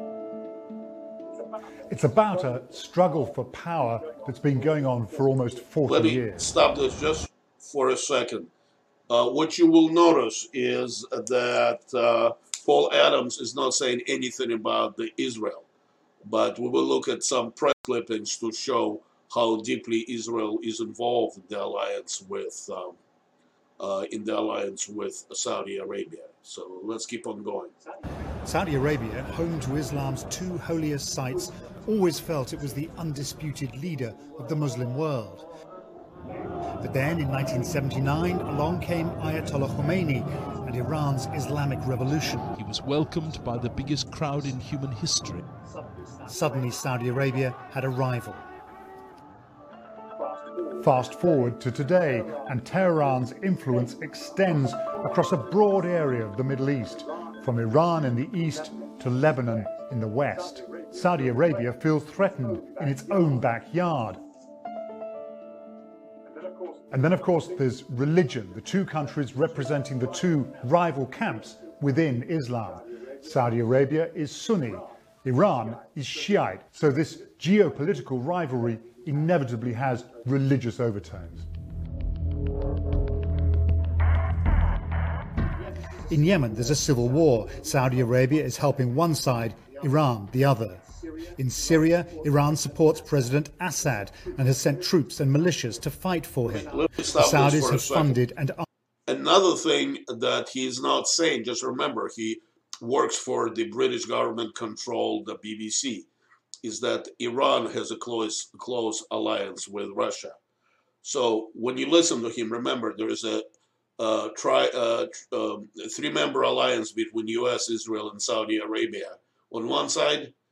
It's about a struggle for power that's been going on for almost 40 Let me years. Stop this just for a second. Uh, what you will notice is that uh, Paul Adams is not saying anything about the Israel, but we will look at some press clippings to show how deeply Israel is involved in the alliance with um, uh, in the alliance with Saudi Arabia. So let's keep on going. Saudi Arabia, home to Islam's two holiest sites, always felt it was the undisputed leader of the Muslim world. But then in 1979, along came Ayatollah Khomeini and Iran's Islamic Revolution. He was welcomed by the biggest crowd in human history. Suddenly, Saudi Arabia had a rival. Fast forward to today, and Tehran's influence extends across a broad area of the Middle East, from Iran in the east to Lebanon in the west. Saudi Arabia feels threatened in its own backyard. And then, of course, there's religion, the two countries representing the two rival camps within Islam. Saudi Arabia is Sunni, Iran is Shiite. So this geopolitical rivalry inevitably has religious overtones. In Yemen, there's a civil war. Saudi Arabia is helping one side, Iran the other. In Syria, Iran supports President Assad and has sent troops and militias to fight for him. The Saudis have funded and. Another thing that he's not saying, just remember, he works for the British government controlled BBC, is that Iran has a close, close alliance with Russia. So when you listen to him, remember there is a uh, tri, uh, uh, three-member alliance between U.S., Israel, and Saudi Arabia on one side,